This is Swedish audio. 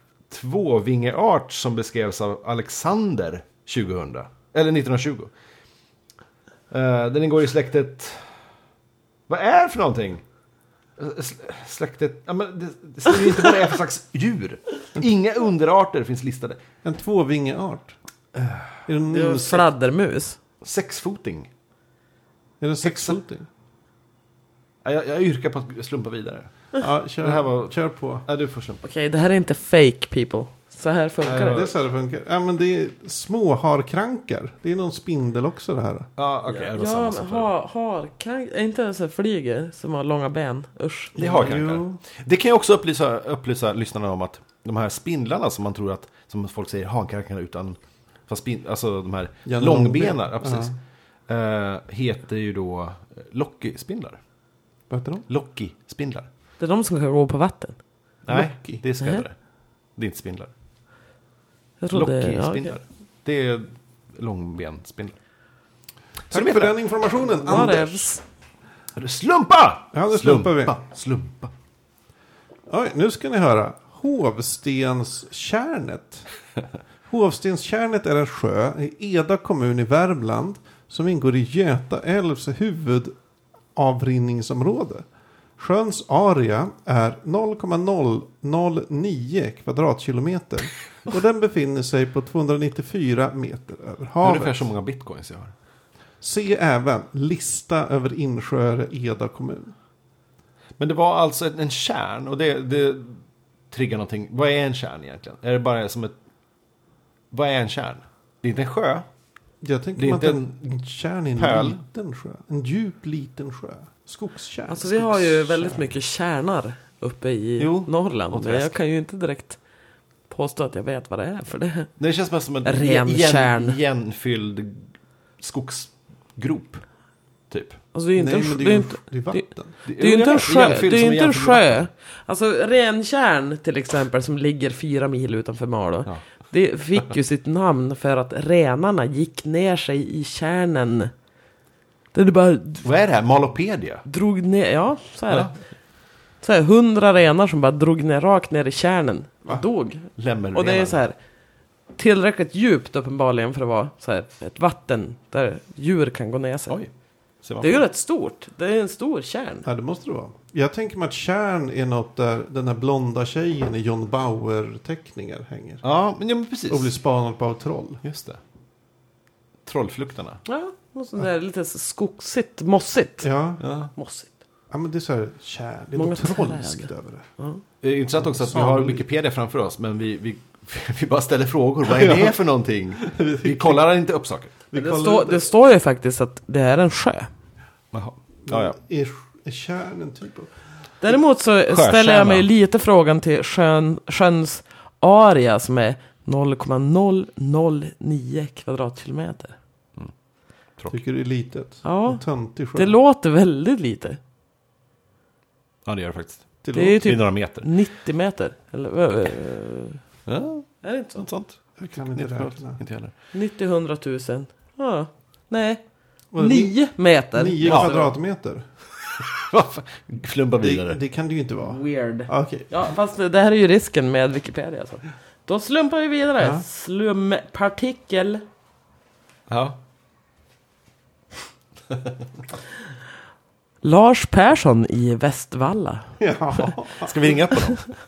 tvåvingeart som beskrevs av Alexander 2000. Eller 1920. Eh, Den ingår i släktet... Vad är det för någonting? Eh, sl- Släktet... Ja, men det, det skriver inte vad det är för slags djur. Inga underarter finns listade. En tvåvingeart. Är den, Det är ju är fladdermus. Sexfoting. den sexfoting? Ja, Jag, jag yrkar på att slumpa vidare. Ja, kör, Det här var- kör på. Ja, du får slumpa. Okej, det här är inte fake people. Så här Nej, funkar det det. Det är så här det funkar. Ja, men det är småharkrankar. Det är någon spindel också det här. Ja, okej. det var samma ja, sak men där. har, har, kan, är inte ens en flyger som har långa ben? Usch. Det har kanske. Jo. Det kan jag också upplysa, upplysa lyssnarna om att de här spindlarna som man tror att, som folk säger, hankrankarna utan, fast spin, alltså de här Ja, långbena, långben. ja, precis. Eh, heter ju då eh, Locky-spindlar. Vad heter de? Locky-spindlar. Det är de som kan gå på vatten. Nej, Locky. det är sköldare. Nej. Det är inte spindlar. Jag trodde... Ja, Locky-spindlar. okej. Det är långbenspindlar. Så Tack du vet för det. den informationen, Anders. Whatevs. Slumpa! Ja, det slumpar vi. slumpa, slumpa. Oj, nu ska ni höra. Hovstenstjärnet. Hovstenstjärnet är en sjö i Eda kommun i Värmland som ingår i Göta älvs huvudavrinningsområde. Sjöns area är 0,009 kvadratkilometer och den befinner sig på 294 meter över Ungefär havet. så många bitcoins jag har. Se även lista över insjöar i Eda kommun. Men det var alltså en, en kärn och det, det triggar någonting. Vad är en kärn egentligen? Är det bara som ett... Vad är en kärn? Det är inte en sjö. Jag tänker Det är mig att inte en, en tjärn är en pärl. liten sjö. En djup liten sjö. Skogstjärn. Alltså vi har ju väldigt mycket kärnar uppe i Jo, och Norrland. Men träsk. jag kan ju inte direkt påstå att jag vet vad det är för det. Det känns mest som en Ren kärn. igenfylld skogsgrop. Typ. Alltså det är ju inte, Nej, en, men sjö- det det är, ju- är ju inte, det är vatten. det är ju inte en sjö. Det Igenfylld är ju som inte en egentligen sjö. Alltså Rentjärn till exempel som ligger fyra mil utanför Malå. Ja. Det fick ju sitt namn för att renarna gick ner sig i kärnen. Där det bara Vad är det här? Malopedia? drog ner, ja så är det. Ja. Så här, hundra renar som bara drog ner rakt ner i kärnen. Va? Dog. Lämmerrenar. Och det är så här tillräckligt djupt uppenbarligen för att vara så här, ett vatten där djur kan gå ner sig. Oj. Ser man Det är ju rätt stort. Det är en stor kärn. Ja, det måste det vara. Jag tänker mig att kärn är något där den här blonda tjejen i John Bauer-teckningar hänger. Ja, men, ja, men precis. Och blir spanad på av troll. Just det. Trollfluktarna. Ja, något sånt där lite skogsigt, mossigt. Ja, Ja. Mossigt. ja men det är så här kärn. Det är Många något träd. trollskt över det. Det är intressant också att vi har Wikipedia framför oss, men vi, vi, vi bara ställer frågor. Vad Ja. är det för någonting? Vi kollar inte upp saker. Vi Det, kollar står- lite. det står ju faktiskt att det är en sjö. Jaha. Ja, ja. Är, är kärn en typ av... Däremot så ställer jag mig lite frågan till sjön, sjöns area som är 0,009 kvadratkilometer. Tycker det är litet. Ja. En töntig sjö. Det låter väldigt lite. Ja, det gör det faktiskt. Det Det är ju Det är typ några meter. 90 meter. Eller, eh, Ja, är det inte så? något sånt. Jag kan inte räkna. Inte heller. 90 100 000. Ja. Nej, Vad är det? 9 meter. Nio Ja. kvadratmeter. Vad fan? Flumpa Det, vidare. det kan det ju inte vara. Weird. Ah, Okej. Ja, fast det här är ju risken med Wikipedia. Alltså. Då slumpar vi vidare. Ja. Slumpartikel. Ja. Lars Persson i Västvalla. Ja. Ska vi ringa upp honom?